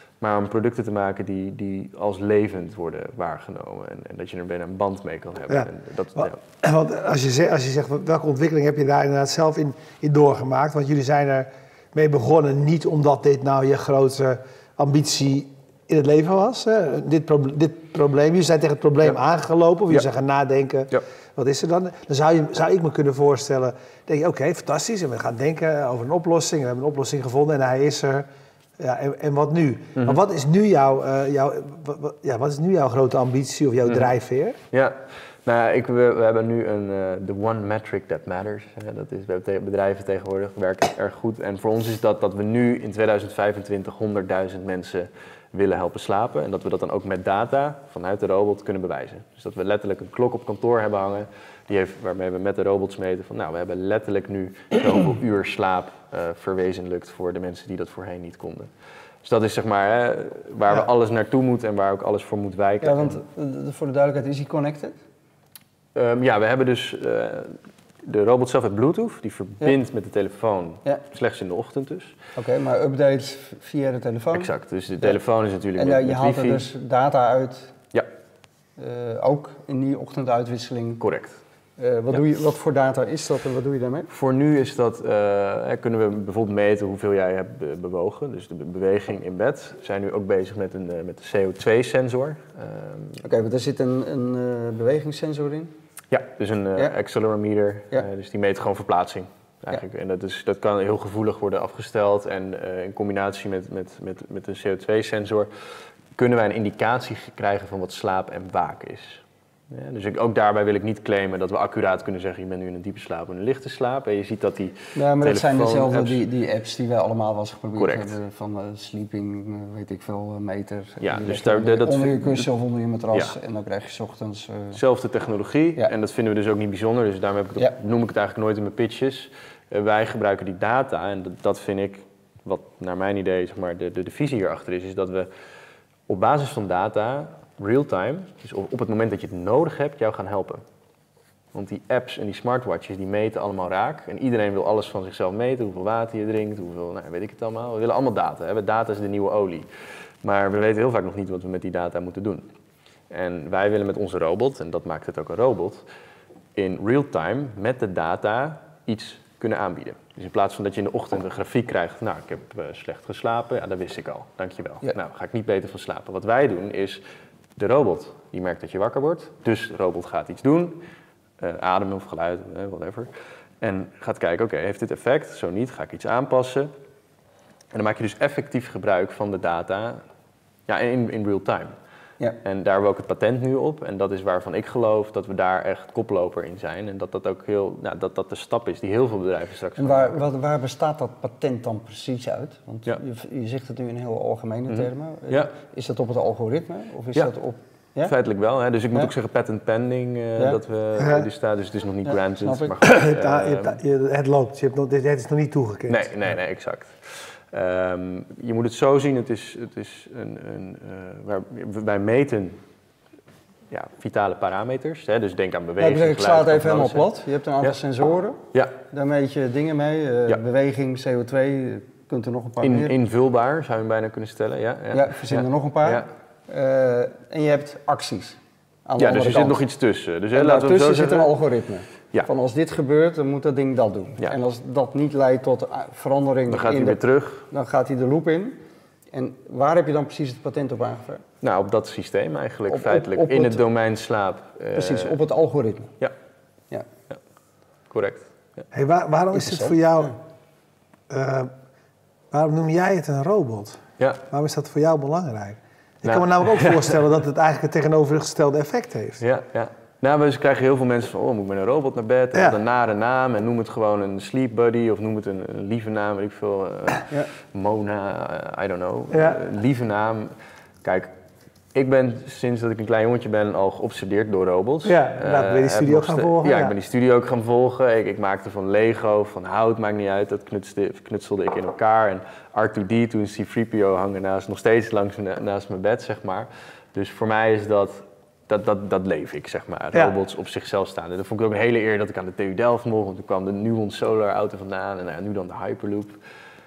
Maar om producten te maken die, die als levend worden waargenomen. En, en dat je er bijna een band mee kan hebben. Ja. En dat, ja. Want als je, zegt, als je zegt, welke ontwikkeling heb je daar inderdaad zelf in, in doorgemaakt? Want jullie zijn er mee begonnen niet omdat dit nou je grote ambitie in het leven was. Hè? Dit, pro dit probleem, je zijn tegen het probleem aangelopen. Of je ja. gaan nadenken, wat is er dan? Dan zou, je, zou ik me kunnen voorstellen, denk je, oké, fantastisch. En we gaan denken over een oplossing. We hebben een oplossing gevonden en hij is er. Ja, en, en wat nu? Mhm. Maar wat is nu, jouw, uh, jouw, wat, ja, wat is nu jouw grote ambitie of jouw mhm. drijfveer? Ja, nou, ik, we, we, hebben nu een, uh, one metric that matters. dat is, hebben bedrijven tegenwoordig werken erg goed. En voor ons is dat dat we nu in 2025 100.000 mensen willen helpen slapen. En dat we dat dan ook met data vanuit de robot kunnen bewijzen. Dus dat we letterlijk een klok op kantoor hebben hangen. Die heeft, waarmee we met de robots meten van nou, we hebben letterlijk nu zoveel uur slaap uh, verwezenlijkt voor de mensen die dat voorheen niet konden. Dus dat is zeg maar hè, waar we alles naartoe moeten en waar ook alles voor moet wijken. Ja, want voor de duidelijkheid, is hij connected? Um, ja, we hebben dus... Uh, de robot zelf heeft Bluetooth, die verbindt ja. met de telefoon, ja. slechts in de ochtend dus. Oké, maar updates via de telefoon? Exact, dus de telefoon is natuurlijk en, met, je haalt er dus data uit? Ja. Uh, ook in die ochtenduitwisseling? Correct. Uh, wat, doe je, wat voor data is dat en wat doe je daarmee? Voor nu is dat, uh, kunnen we bijvoorbeeld meten hoeveel jij hebt bewogen. Dus de beweging in bed. We zijn nu ook bezig met, een, met de CO2-sensor. Oké, okay, want er zit een, een bewegingssensor in? Ja, dus een accelerometer. Ja. Dus die meet gewoon verplaatsing. Eigenlijk. En dat, is, dat kan heel gevoelig worden afgesteld. En in combinatie met, met, met, met een CO2-sensor kunnen wij een indicatie krijgen van wat slaap en waak is. Ja, dus ook daarbij wil ik niet claimen dat we accuraat kunnen zeggen... je bent nu in een diepe slaap of een lichte slaap. En je ziet dat die Ja, maar dat zijn dezelfde apps, die, die apps die wij allemaal wel eens geprobeerd correct. hebben. Van uh, sleeping, uh, weet ik veel, meter. Ja, dus daar, onder, dat onder je kussen of onder je matras. Ja. En dan krijg je ochtends... Uh... Zelfde technologie. Ja. En dat vinden we dus ook niet bijzonder. Dus daarom heb ik noem ik het eigenlijk nooit in mijn pitches. wij gebruiken die data. En dat, dat, vind ik, wat naar mijn idee zeg maar, de, de, de visie hierachter is... is dat we op basis van data real-time, dus op, het moment dat je het nodig hebt, jou gaan helpen. Want die apps en die smartwatches die meten allemaal raak. En iedereen wil alles van zichzelf meten. Hoeveel water je drinkt, hoeveel, nou, weet ik het allemaal. We willen allemaal data. Hè? Data is de nieuwe olie. Maar we weten heel vaak nog niet wat we met die data moeten doen. En wij willen met onze robot, en dat maakt het ook een robot, in real time met de data iets kunnen aanbieden. Dus in plaats van dat je in de ochtend een grafiek krijgt, nou, ik heb uh, slecht geslapen, ja, dat wist ik al, dankjewel. Ja. Nou, ga ik niet beter van slapen. Wat wij doen is, de robot die merkt dat je wakker wordt, dus de robot gaat iets doen. ademen of geluid, whatever. En gaat kijken, oké, heeft dit effect? Zo niet, ga ik iets aanpassen? En dan maak je dus effectief gebruik van de data ja, in, in real time. Ja. En daar hebben we ook het patent nu op. En dat is waarvan ik geloof dat we daar echt koploper in zijn. En dat dat ook heel, nou, dat dat de stap is die heel veel bedrijven straks En waar, waar, waar bestaat dat patent dan precies uit? Want je, je zegt het nu in heel algemene mhm. termen. Ja. Is dat op het algoritme of is dat op ja? Feitelijk wel. Hè? Dus ik moet ook zeggen patent pending uh, dat we ja. dus staat. Dus het is nog niet granted. Maar goed, uh, het loopt. Je hebt nog, het is nog niet toegekend. Nee, nee, nee, exact. Um, je moet het zo zien, het is, het is een, een uh, waar, wij meten ja, vitale parameters. Hè? Dus denk aan beweging. Ja, ik sla het even helemaal plat. Je hebt een aantal ja. sensoren. Ja. Daar meet je dingen mee. Uh, beweging, CO2, kunt er nog een paar In, meer. Invulbaar zou je bijna kunnen stellen. Ja, ja. ja verzin er nog een paar. Uh, en je hebt acties. Aan de ja, dus er zit nog iets tussen. Dus, en daartussen zit een algoritme. Ja. Van als dit gebeurt, dan moet dat ding dat doen. Ja. En als dat niet leidt tot verandering... Dan gaat hij weer terug. Dan gaat hij de loop in. En waar heb je dan precies het patent op aangevraagd? Nou, op dat systeem eigenlijk, feitelijk. in het, domein slaap. Precies, op het algoritme. Ja. Ja. ja. Correct. Ja. Hey, waar, waarom is het voor jou... Uh, waarom noem jij het een robot? Ja. Waarom is dat voor jou belangrijk? Ik kan me namelijk ook voorstellen dat het eigenlijk het tegenovergestelde effect heeft. Ja, ja. Nou, we krijgen heel veel mensen van, oh, moet ik met een robot naar bed? Ja. een nare naam en noem het gewoon een sleep buddy of noem het een, lieve naam, weet ik veel. Uh, ja. Mona, uh, I don't know. Ja. Een lieve naam. Kijk, ik ben sinds dat ik een klein jongetje ben al geobsedeerd door robots. Ja, ben je die studio gaan volgen? Ja, ik ben die studio ook gaan volgen. Ik, ik, maakte van Lego, van hout, maakt niet uit. Dat knutselde, knutselde ik in elkaar. En R2D, toen C-3PO hangen naast, nog steeds langs naast mijn bed, zeg maar. Dus voor mij is dat dat, dat, dat leef ik, zeg maar. Robots op zichzelf staan. En dat vond ik ook een hele eer dat ik aan de TU Delft mocht. Want toen kwam de Nuon Solar auto vandaan. En nou nu dan de Hyperloop.